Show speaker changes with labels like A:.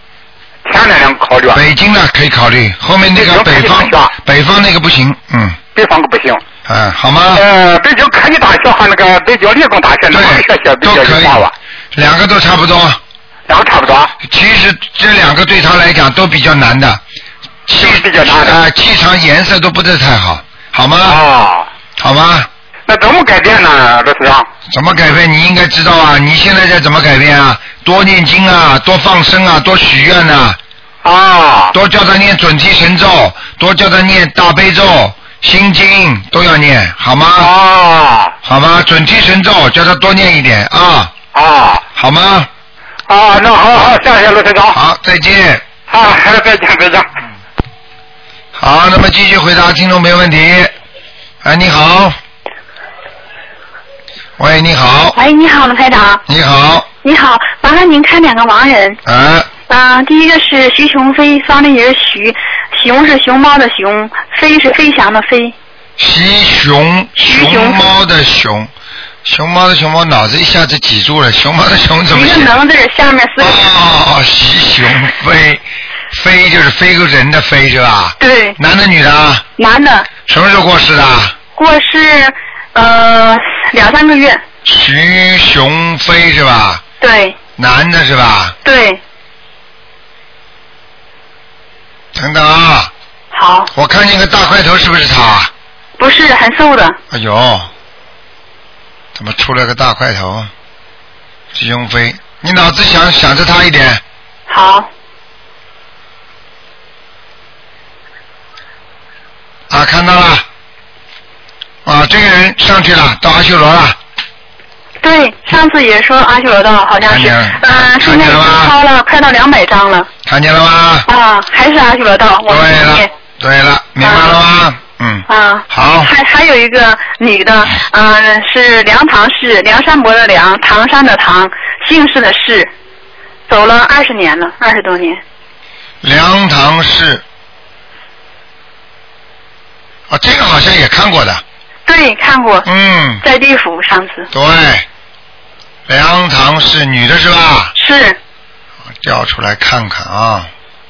A: 前两天考虑，啊
B: 北京的可以考虑，后面那个
A: 北
B: 北方
A: 京可以考虑是吧
B: 北方那个不行，嗯，
A: 北方可不行。
B: 嗯，好吗？
A: 呃，北京科技大学和那个北京理工大学哪个学
B: 对
A: 校，比
B: 都可
A: 较有把
B: 以啊
A: 握？，
B: 两个都差不多。
A: 两个差不多。
B: 其实这两个对他来讲都比较难的，气
A: 都比较难的
B: 啊、气场颜色都不是太好，好吗？
A: 啊，
B: 好吗？
A: 那怎么改变呢，罗司长？
B: 怎么改变？你应该知道啊！你现在在怎么改变啊？多念经啊，多放生啊，多许愿呐、
A: 啊，
B: 多叫他念准提神咒，多叫他念大悲咒、心经，都要念，好吗？
A: 啊
B: 好吗？准提神咒，叫他多念一点啊，
A: 啊
B: 好吗？
A: 啊！那好好，谢谢罗司长。
B: 好，再见。
A: 啊，再见再见。
B: 好，那么继续回答听众朋友问题。哎，你好。喂，你好，
C: 喂，你好，卢台长，
B: 你好，
C: 你好，麻烦您看两个盲人，
B: 啊，
C: 啊、第一个是徐雄飞，方立人徐，熊是熊猫的熊，飞是飞翔的飞，
B: 习熊，
C: 徐熊
B: 熊猫的熊，熊猫的熊猫脑子一下子挤住了，熊猫的熊怎么
C: 一个
B: 写？
C: 能字儿下面四
B: 哦
C: 个，
B: 哦哦，习熊飞，飞就是飞个人的飞是吧？
C: 对，
B: 男的女的啊？
C: 男的，
B: 什么时候过世的啊？
C: 过世呃两三个月，
B: 徐熊飞是吧？
C: 对
B: 男的是吧？
C: 对，
B: 等等啊，
C: 好，
B: 我看见个大块头，是不是他？
C: 不是很瘦的，
B: 哎呦，怎么出来个大块头？徐雄飞，你脑子想想着他一点，
C: 好，
B: 啊，看到了，啊，这个人上去了，到阿修罗了，
C: 对，上次也说阿修罗道好像是，
B: 看见了
C: 嗯、现
B: 哎看
C: 在已
B: 见了
C: 经
B: 吗
C: 超了快到两百张了，
B: 看见了吗？
C: 啊，还是阿修罗道，我
B: 对
C: 们
B: 了
C: 念，
B: 对了，明白了吗？嗯，
C: 啊。
B: 好，
C: 还还有一个女的，嗯、是梁唐氏，梁山伯的梁，唐山的唐，姓氏的氏，走了二十年了，二十多年。
B: 梁唐氏，啊，这个好像也看过的，
C: 对，看过，
B: 嗯，
C: 在地府上次
B: 对，梁唐氏女的是吧？
C: 是，
B: 我调出来看看啊，